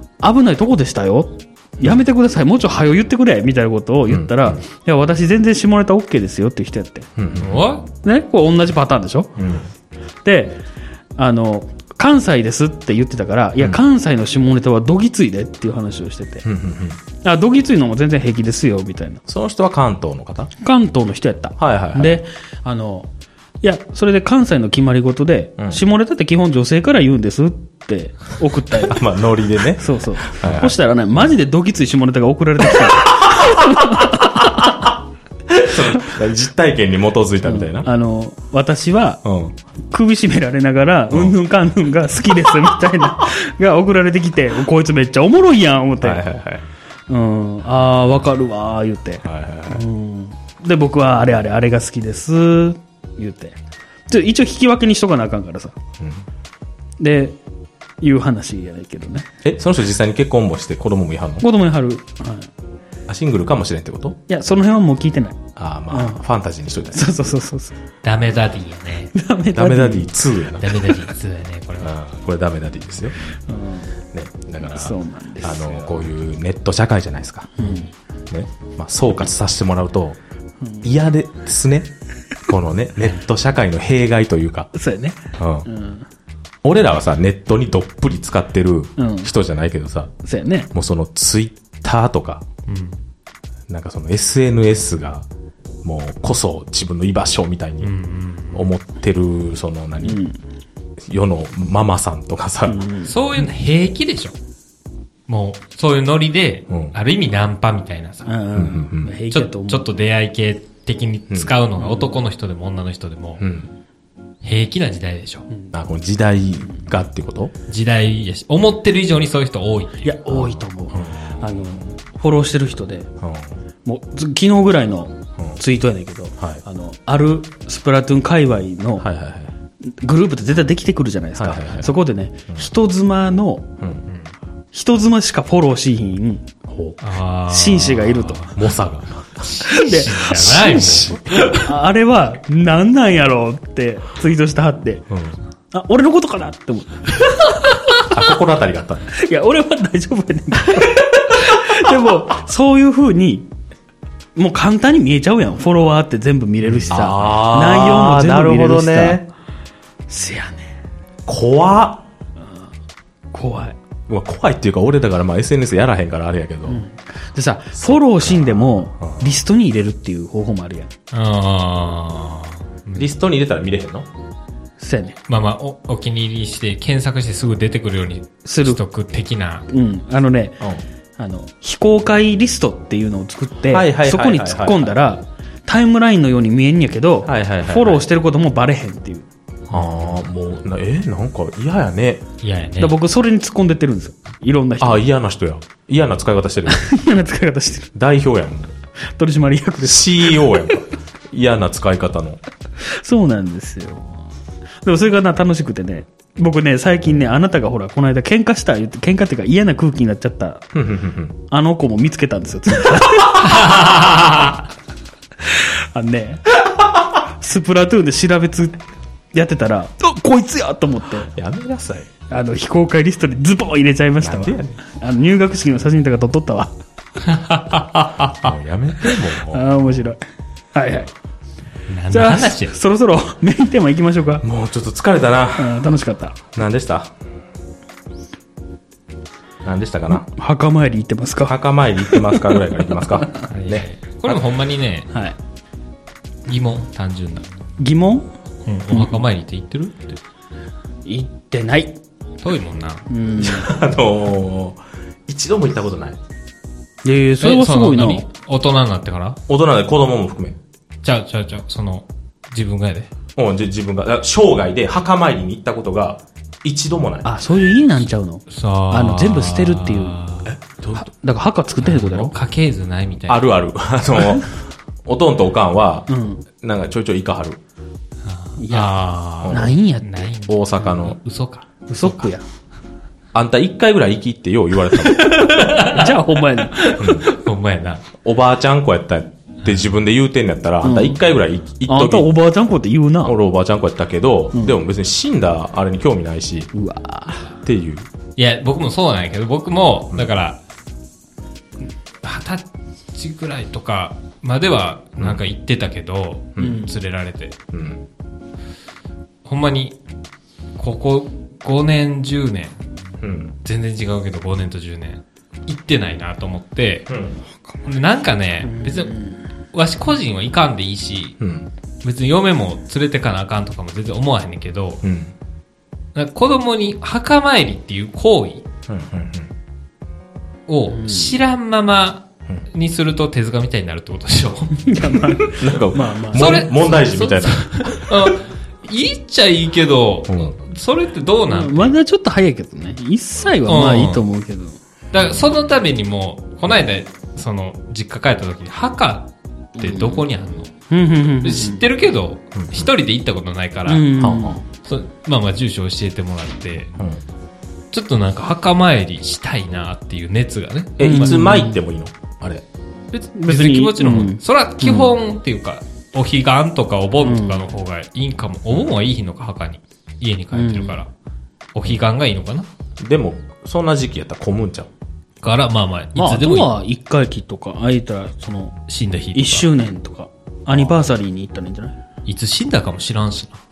危ないとこでしたよ。やめてください。もうちょい早よ言ってくれ。みたいなことを言ったら、いや、私全然下ネタ OK ですよっていう人やって。ーおねこれ同じパターンでしょうんで、あの、関西ですって言ってたから、いや、関西の下ネタはどぎついでっていう話をしてて。うんうんうんあ、どぎついのも全然平気ですよ、みたいな。その人は関東の方関東の人やった。はいはいはいで、あの、いや、それで関西の決まり事で、うん下ネタって基本女性から言うんですって送ったよ。 まあノリでねそうそう。いはいそしたらね、マジでドキつい下ネタが送られてきた。実体験に基づいたみたいなあの、私は、うん首絞められながら、うんぬんかんぬんが好きです、みたいな、が送られてきて、こいつめっちゃおもろいやん、思って。はいはいはいうん、ああー、わかるわー、言って。はいはいはいうん。で、僕は、あれあれ、あれが好きです、言って。ちょ一応引き分けにしとかなあかんからさ。で、いう話やねんけどね。えその人実際に結婚もして子供もいはんの子供に貼る。はい。あシングルかもしれんってこといや、その辺はもう聞いてない。ああまあうんファンタジーにしといたねそうそうそうそうそう。ダメダディやね。ダメダメダディィ2やなダメダディ2やね、これあは。ーこれダメダディですよねだからそうなんですよあのこういうネット社会じゃないですかねまあ総括させてもらうと嫌ですねこのねネット社会の弊害というかそうやね。うん俺らはさ、ネットにどっぷり使ってるうん人じゃないけどさ、そうやね。もうそのツイッターとか、なんかその SNS が、もうこそ自分の居場所みたいに思ってる、その何、世のママさんとかさ、そういうの平気でしょ。もう、そういうノリで、うんある意味ナンパみたいなさう。んうんうん。平ち気ょだっとと、思う。ちょっと出会い系的に使うのが男の人でも女の人でもう、ん。平気な時代でしょ。あ、この時代がってこと時代やし、思ってる以上にそういう人多いっていういや、多いと思う。あの、フォローしてる人で、うん。もう、ず昨日ぐらいのツイートやねんけど、はいあの、あるスプラトゥーン界隈のはいはいはい。グループって絶対できてくるじゃないですか。はいはいはいそこでね、人妻の、人妻しかフォローしひん、あー紳士がいると。猛者が。で、じゃないもん。 ああれは、なんなんやろうってツイートしてはって、うん。あ、俺のことかなって思って。あ、心当たりがあった ね。 いや、俺は大丈夫やねんけど。でも、そういう風に、もう簡単に見えちゃうやん。フォロワーって全部見れるしさ。あー内容も全部見れるしさ。なるほどねせやね。怖っ怖い。まあ怖いっていうか俺だからまあ SNS やらへんからあれやけど、でさ、フォローしんでも、リストに入れるっていう方法もあるやん。ああ。リストに入れたら見れへんのせやね。まあまあお、お気に入りして、検索してすぐ出てくるようにするしとく的な。うん。あのね、あの、非公開リストっていうのを作ってはいはいはいはい、そこに突っ込んだら、タイムラインのように見えんやけど、フはいはいはいはいォローしてることもバレへんっていう。ああもうなえなんか嫌やねいややねだから。僕、それに突っ込んでってるんですよ。いろんな人。ああ嫌な人や嫌な使い方してる嫌な使い方してる。代表やもん取締役です。 CEO やんか嫌な使い方のそうなんですよ。でもそれがな、楽しくてね。僕ね、最近ね、あなたがほら、この間喧嘩した言って、喧嘩っていうか嫌な空気になっちゃった、あの子も見つけたん ですよ、ツイッターあのね、スプラトゥーンで調べつ、やってたら、あこいつやと思って、やめなさいあの、非公開リストにズボン入れちゃいましたなんわでやね。あの、入学式の写真とか撮っとったわ。もうやめてもうああ、面白い。はいはい。何じのゃあ、話や。そろそろメインテーマ行きましょうか。もうちょっと疲れたなうん楽しかった。何でした何でしたかな墓参り行ってますか墓参り行ってますかぐらいから行きますかねこれもほんまにね、はい。疑問、単純な。疑問うん、お墓参りって言ってるって。行ってない。遠いもんな。うん。 あのー、一度も行ったことないえそれはすごいなえ。その何大人になってから大人で子供も含めちゃうちゃうちゃう、その、自分がやで。うん、じ自分が、あ生涯で墓参りに行ったことが一度もない。あ、そういう家なんちゃうのさあ。あの全部捨てるっていうどういうことだから墓作ってへんってことやろ家系図ないみたいな。あるある。あ の、おとんとおかんは、うん。なんかちょいちょいイカはる。いや、あないんやってー。。ないんだ大阪の、嘘か。嘘っくや。あんた一回ぐらい行きってよう言われてたもん。 じゃあほんまやな。ほんまやな。おばあちゃん子やったって自分で言うてんのやったら、あんた一回ぐらい行き、 あ行んっとたき。おばあちゃん子って言うな。俺おばあちゃん子やったけど、でも別に死んだあれに興味ないし、うわっていう。いや、僕もそうなんやけど、僕も、だから、二十歳ぐらいとかまでは、なんか行ってたけど、連れられて。うん。ほんまに、ここ5年、10年、うん。全然違うけど、5年と10年、行ってないなと思って、うん。でなんかね、別に、わし個人は行かんでいいし、うん。別に嫁も連れてかなあかんとかも全然思わへんねんけど、うん。なんか子供に墓参りっていう行為うん。を知らんままにすると手塚みたいになるってことでしょ。いや、まあ、なんか、まあまもあんそれ問題児みたいな。あいいっちゃいいけど、うそれってどうなん、まだちょっと早いけどね。一歳はまあうんいいと思うけど。だからそのためにも、この間、その、実家帰った時に、墓ってどこにあんの、うん、うん、うん。知ってるけど、一人で行ったことないから、うん。はんはんそまあまあ住所教えてもらって、うんちょっとなんか墓参りしたいなっていう熱がね。え、うんいつ参ってもいいのあれ。別別別にに気持ちの方、うんそれは基本っていうか、お彼岸とかお盆とかの方がいいんかも。お盆はいい日のか、墓に。家に帰ってるから。お彼岸がいいのかなでも、そんな時期やったら混むんちゃうから、まあままあ、あ、いあつでともいい。は一回忌とか、あいたら、その、死んだ日とか。一周年とか、アニバーサリーに行ったらいいんじゃないいつ死んだかも知らんしな。